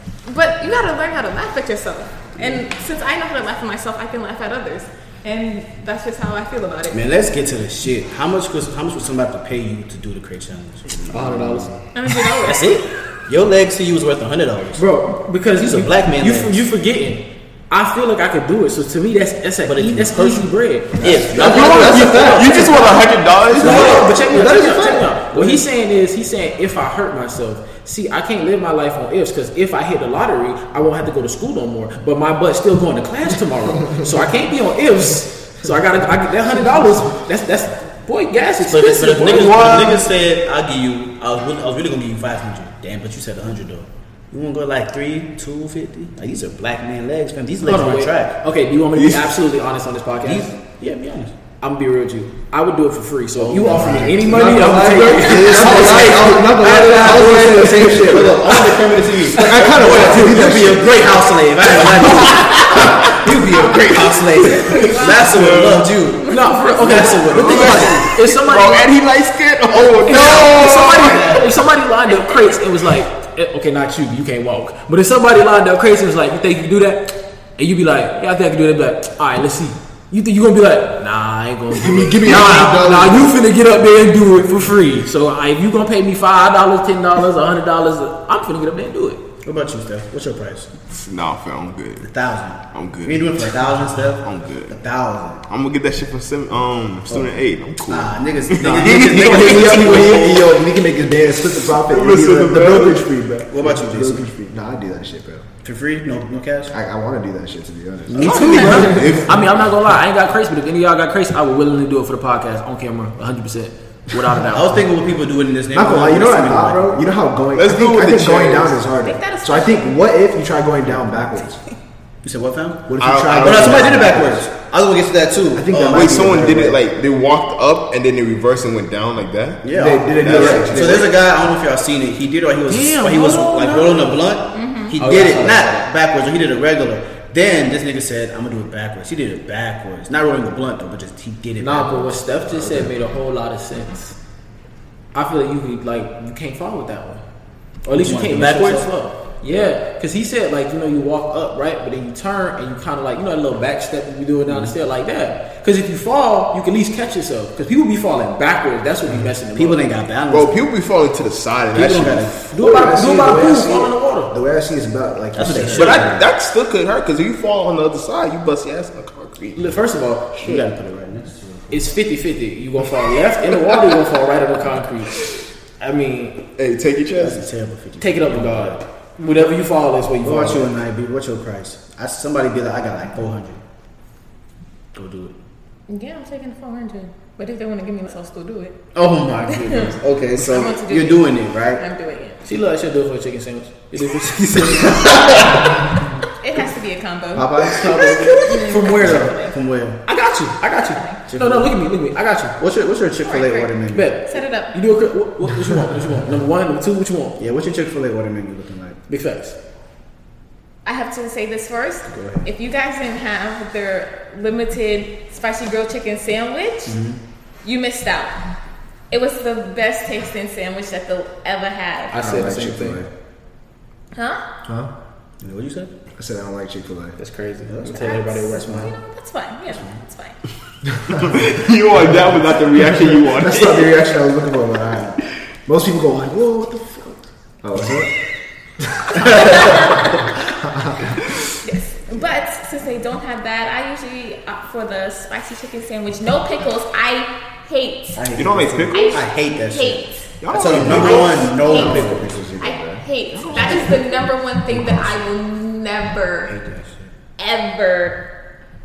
But you gotta learn how to laugh at yourself. And since I know how to laugh at myself, I can laugh at others. And that's just how I feel about it. Man, let's get to the shit. How much was how much would somebody have to pay you to do the crate challenge? Five hundred dollars. I'm gonna do that That's it. Your legs to you was worth hundred dollars. Bro, Because These you, are black man You, legs. you forgetting. I feel like I could do it. So to me, that's that's a, e- But if you that's hurt- easy bread. If That's y'all- a fact. You just want a hundred dollars? No, but check me out. That Check is me out, a check me fact. out. What he's saying is, he's saying if I hurt myself, see, I can't live my life on ifs because if I hit the lottery, I won't have to go to school no more. But my butt's still going to class tomorrow, so I can't be on ifs. So I gotta I, get that hundred dollars. That's that's boy, gas is But, if- but if expensive. boy. niggas, What? if niggas said I'll give you. I was, really- I was really gonna give you five hundred. Damn, but you said hundred though. You wanna go like three, two fifty? Like these are black man legs, fam. These legs Hold on, are on wait. track. Okay, do you want me to be These- absolutely honest on this podcast? These, yeah, be honest. I'm gonna be real with you. I would do it for free. So if you offer me any money, I'm Not gonna lie, gonna take bro. it. It's not like- I'm not gonna lie, I was saying the same shit. I'm bro. gonna come to you. Like, I kind of want to do that You'd be shit. a great house slave. I ain't gonna lie to you. You'd be a great house slave. That's what loved you. No, for real. Okay, That's a but think about it. If somebody Bro, and he likes skin. Oh If somebody- if no! somebody, if somebody lined up crates and was like, eh, okay, not you, you can't walk. But if somebody lined up crates and was like, you think you can do that? And you be like, yeah, I think I can do that. Be like, all right, let's see. You think you gonna be like, nah, I ain't gonna give me, give me nah, nah, you finna get up there and do it for free. So I, if you gonna pay me five dollars, ten dollars, a hundred dollars, I'm finna get up there and do it. What about you, Steph? What's your price? Nah, fam, I'm good. thousand. I'm good. You ain't doing it for a thousand, Steph. I'm good. A thousand. I'm gonna get that shit for sim- um student aid. I'm cool. Nah, niggas. niggas, Nigga, niggas, nigga, niggas, hit me up when he hit me up, and we can make his band split the profit. and Split get the The bill. brokerage free, bro. What about you, The Jason? brokerage fee. Nah, I do that shit, bro. for free? No, no cash. I, I want to do that shit to be honest. I mean, I'm not gonna lie, I ain't got crates, but if any of y'all got crates, I would willingly do it for the podcast on camera, 100, percent without a doubt. I was thinking what people doing in this Not neighborhood. gonna lie, you know what I Something thought, like- bro? You know how going. Let's do I think, it with I the think going chairs. down is harder. Make that a So I think, what if you try going down backwards? You said what, fam? What if I- you I try? don't Oh, going no, somebody down did it backwards. I was gonna get to that too. I think that Um, might Oh, Wait, be someone better did it way. like they walked up and then they reversed and went down like that. Yeah. They did it the Yeah. other way. So there's a guy. I don't know if y'all seen it. He did it. Or he was. Damn, or he was hold on, like bro. rolling a blunt. He Oh, did yeah, I it saw not backwards. Or he did it regular. Then this nigga said, "I'm gonna do it backwards." He did it backwards. Not rolling the blunt though, but just he did it. Nah, backwards. but what Steph just said made a whole lot of sense. I feel like you could, like you can't fall with that one, or at least you, want can't to backwards? backwards. Yeah, because he said like you know you walk up right, but then you turn and you kind of like you know that little back step that you do it down the stair like that. Because if you fall, you can at least catch yourself. Because people be falling backwards. That's what be messing them People up. ain't got balance. Bro, people be falling to the side and that People shit. don't do it The way I by, see do it, it by the the way I pool, see fall it- in the water. The way I see it's about like That's what they But I, that still could hurt because if you fall on the other side, you bust your ass on concrete. Look, First of all, you gotta put it right next to you. it's 50-50. You gonna fall left in the water, you gonna fall right on the concrete. I mean, Hey, take your chance. It's a terrible fifty. take it up with God. Whatever you fall, that's where you What fall. about you and I? B? What's your price? I somebody be like, I got like four hundred. Go do it. worse. Yeah, I'm taking the 400. But if they want to give me this, I'll still do it. Oh my goodness. Okay, so I want to do you're it. doing it right. I'm doing it. She loves she'll do it for a chicken sandwich. You do it for a chicken sandwich. It has to be a combo. From where though? From where? I got you. I got you. No, no, look at me, look at me. I got you. What's your What's your Chick Fil A order menu? Bet. Set it up. You do a cri- what, what, what you want? What you want? Number one, number two, what you want? Yeah, what's your Chick Fil A order menu looking like? Big facts. I have to say this first. Go ahead. If you guys didn't have their limited spicy grilled chicken sandwich, you missed out. It was the best tasting sandwich that they'll ever have. I said the like same Chick Fil thing. A. huh? Huh? You know what you said? I said I don't like Chick Fil A. That's crazy. I'm gonna tell everybody where it's You mine. know, that's fine. Yeah, that's fine. you want that was not the reaction you wanted. That's not the reaction I was looking for. But I, most people go like, "Whoa, what the fuck?" Oh, is it? But since they don't have that, I usually opt for the spicy chicken sandwich. No pickles. I hate. I hate You don't like that shit. pickles? I hate that shit. Hate. Y'all I tell you, like number pickles? one, no Hate. pickles. I hate. That is the number one thing that I will never, ever,